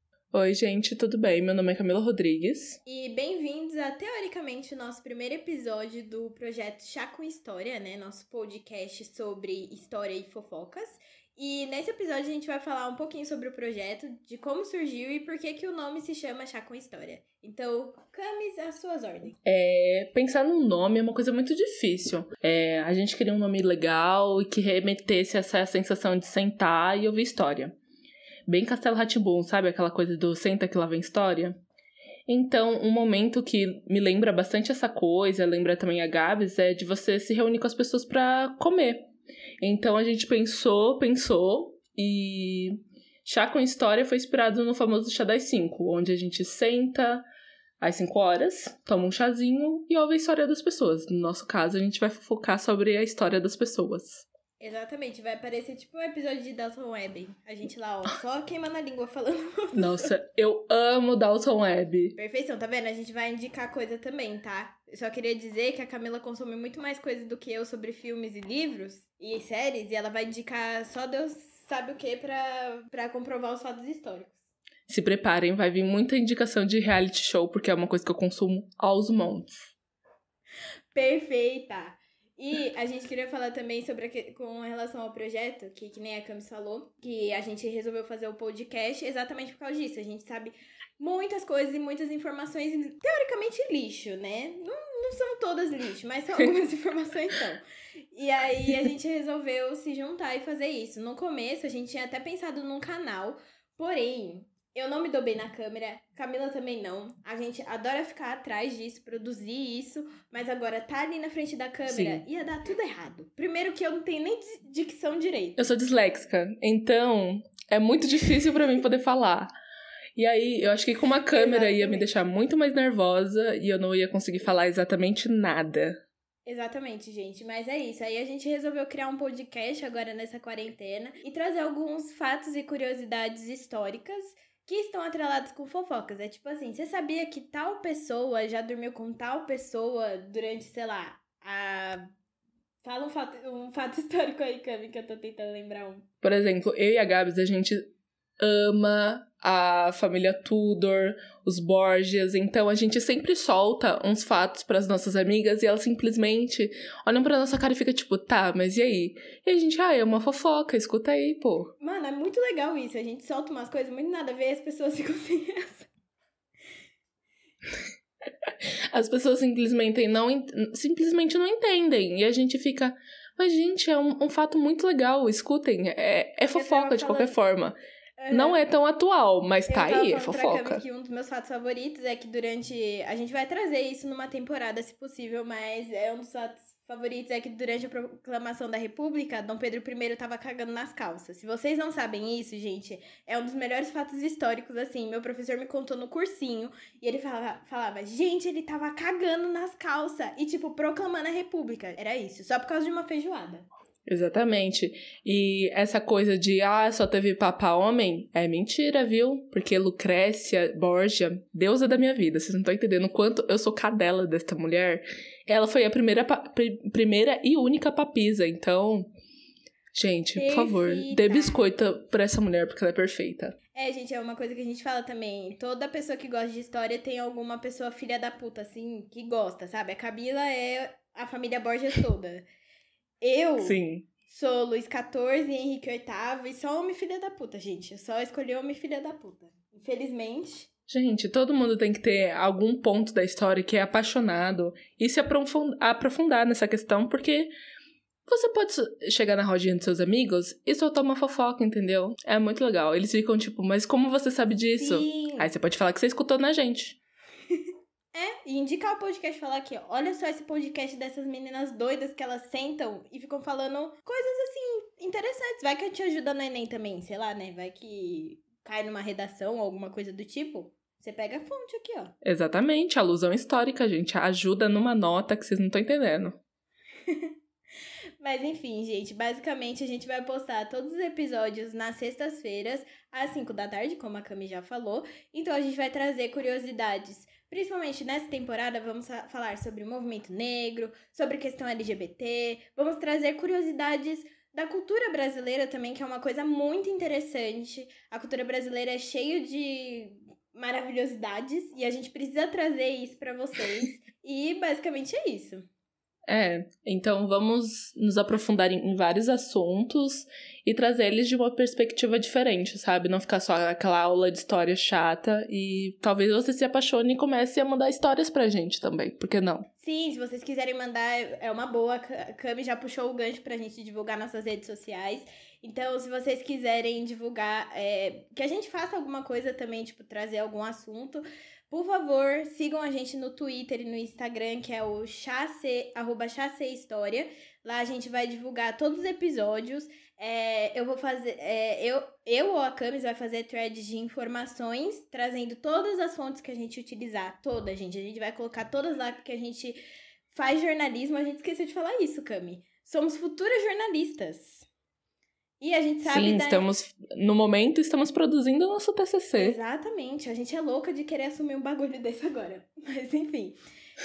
Oi, gente, tudo bem? Meu nome é Camila Rodrigues. E bem-vindos a, teoricamente, o nosso primeiro episódio do projeto Chá com História, né? Nosso podcast sobre história e fofocas. E nesse episódio a gente vai falar um pouquinho sobre o projeto, de como surgiu e por que, que o nome se chama Chá com História. Então, Camis, as suas ordens. É, pensar num nome é uma coisa muito difícil. É, a gente queria um nome legal e que remetesse essa sensação de sentar e ouvir história bem Castelo Ratibum, sabe? Aquela coisa do senta que lá vem história. Então, um momento que me lembra bastante essa coisa, lembra também a Gabs, é de você se reunir com as pessoas para comer. Então a gente pensou, pensou e Chá com História foi inspirado no famoso Chá das 5, onde a gente senta às 5 horas, toma um chazinho e ouve a história das pessoas. No nosso caso, a gente vai focar sobre a história das pessoas. Exatamente, vai parecer tipo um episódio de Dalton Web. A gente lá, ó, só queimando a língua falando. Nossa, eu amo Dalton Web. Perfeição, tá vendo? A gente vai indicar coisa também, tá? Eu só queria dizer que a Camila consome muito mais coisas do que eu sobre filmes e livros e séries, e ela vai indicar só Deus sabe o que pra comprovar os fatos históricos. Se preparem, vai vir muita indicação de reality show, porque é uma coisa que eu consumo aos montes. Perfeita! E a gente queria falar também sobre a, com relação ao projeto, que, que nem a Camis falou, que a gente resolveu fazer o podcast exatamente por causa disso. A gente sabe muitas coisas e muitas informações, teoricamente lixo, né? Não, não são todas lixo, mas algumas informações são. E aí a gente resolveu se juntar e fazer isso. No começo a gente tinha até pensado num canal, porém eu não me dou bem na câmera, Camila também não. A gente adora ficar atrás disso, produzir isso, mas agora tá ali na frente da câmera Sim. ia dar tudo errado. Primeiro que eu não tenho nem dicção direito. Eu sou disléxica, então é muito difícil para mim poder falar. E aí, eu acho que com uma câmera Exatamente. ia me deixar muito mais nervosa e eu não ia conseguir falar exatamente nada. Exatamente, gente. Mas é isso. Aí a gente resolveu criar um podcast agora nessa quarentena e trazer alguns fatos e curiosidades históricas que estão atrelados com fofocas. É tipo assim, você sabia que tal pessoa já dormiu com tal pessoa durante, sei lá, a. Fala um fato, um fato histórico aí, Cami, que eu tô tentando lembrar um. Por exemplo, eu e a Gabs, a gente ama a família Tudor, os Borgias, então a gente sempre solta uns fatos para as nossas amigas e elas simplesmente olham para nossa cara e fica tipo, tá, mas e aí? E a gente, ah, é uma fofoca, escuta aí, pô. Mano, é muito legal isso, a gente solta umas coisas muito nada a ver e as pessoas ficam sem essa. As pessoas simplesmente não, simplesmente não entendem e a gente fica, mas gente, é um, um fato muito legal, escutem, é, é fofoca de qualquer forma. Não é tão atual, mas tá aí, é fofoca. que um dos meus fatos favoritos é que durante. A gente vai trazer isso numa temporada, se possível, mas é um dos fatos favoritos é que durante a proclamação da República, Dom Pedro I tava cagando nas calças. Se vocês não sabem isso, gente, é um dos melhores fatos históricos, assim. Meu professor me contou no cursinho e ele falava, falava gente, ele tava cagando nas calças e, tipo, proclamando a República. Era isso, só por causa de uma feijoada. Exatamente. E essa coisa de, ah, só teve papa homem, é mentira, viu? Porque Lucrécia Borgia, deusa da minha vida, vocês não estão entendendo o quanto eu sou cadela desta mulher. Ela foi a primeira, primeira e única papisa, então. Gente, Perfeita. por favor, dê biscoito pra essa mulher, porque ela é perfeita. É, gente, é uma coisa que a gente fala também. Toda pessoa que gosta de história tem alguma pessoa filha da puta, assim, que gosta, sabe? A Camila é a família Borges toda. Eu Sim. sou Luiz XIV Henrique VIII e só homem filha da puta, gente. Eu só escolhi homem filha da puta. Infelizmente. Gente, todo mundo tem que ter algum ponto da história que é apaixonado e se aprofundar nessa questão, porque você pode chegar na rodinha dos seus amigos e soltar uma fofoca, entendeu? É muito legal. Eles ficam tipo, mas como você sabe disso? Sim. Aí você pode falar que você escutou na gente. É, e indicar o podcast falar aqui, ó, olha só esse podcast dessas meninas doidas que elas sentam e ficam falando coisas assim interessantes. Vai que te ajuda no Enem também, sei lá, né? Vai que cai numa redação ou alguma coisa do tipo. Você pega a fonte aqui, ó. Exatamente, alusão histórica, gente. Ajuda numa nota que vocês não estão entendendo. Mas enfim, gente, basicamente a gente vai postar todos os episódios nas sextas-feiras, às 5 da tarde, como a Cami já falou. Então a gente vai trazer curiosidades Principalmente nessa temporada, vamos falar sobre o movimento negro, sobre questão LGBT, vamos trazer curiosidades da cultura brasileira também, que é uma coisa muito interessante. A cultura brasileira é cheia de maravilhosidades e a gente precisa trazer isso para vocês. e basicamente é isso. É, então vamos nos aprofundar em, vários assuntos e trazer eles de uma perspectiva diferente, sabe? Não ficar só aquela aula de história chata e talvez você se apaixone e comece a mandar histórias pra gente também, por que não? Sim, se vocês quiserem mandar, é uma boa. A Cami já puxou o gancho pra gente divulgar nossas redes sociais. Então, se vocês quiserem divulgar, é, que a gente faça alguma coisa também, tipo, trazer algum assunto, por favor, sigam a gente no Twitter e no Instagram, que é o chacê, arroba História. Lá a gente vai divulgar todos os episódios. É, eu vou fazer. É, eu, eu ou a Camis vai fazer threads de informações, trazendo todas as fontes que a gente utilizar. Toda, gente. A gente vai colocar todas lá, porque a gente faz jornalismo. A gente esqueceu de falar isso, Cami. Somos futuras jornalistas. E a gente sabe. Sim, da... estamos. No momento, estamos produzindo o nosso TCC. Exatamente. A gente é louca de querer assumir um bagulho desse agora. Mas, enfim.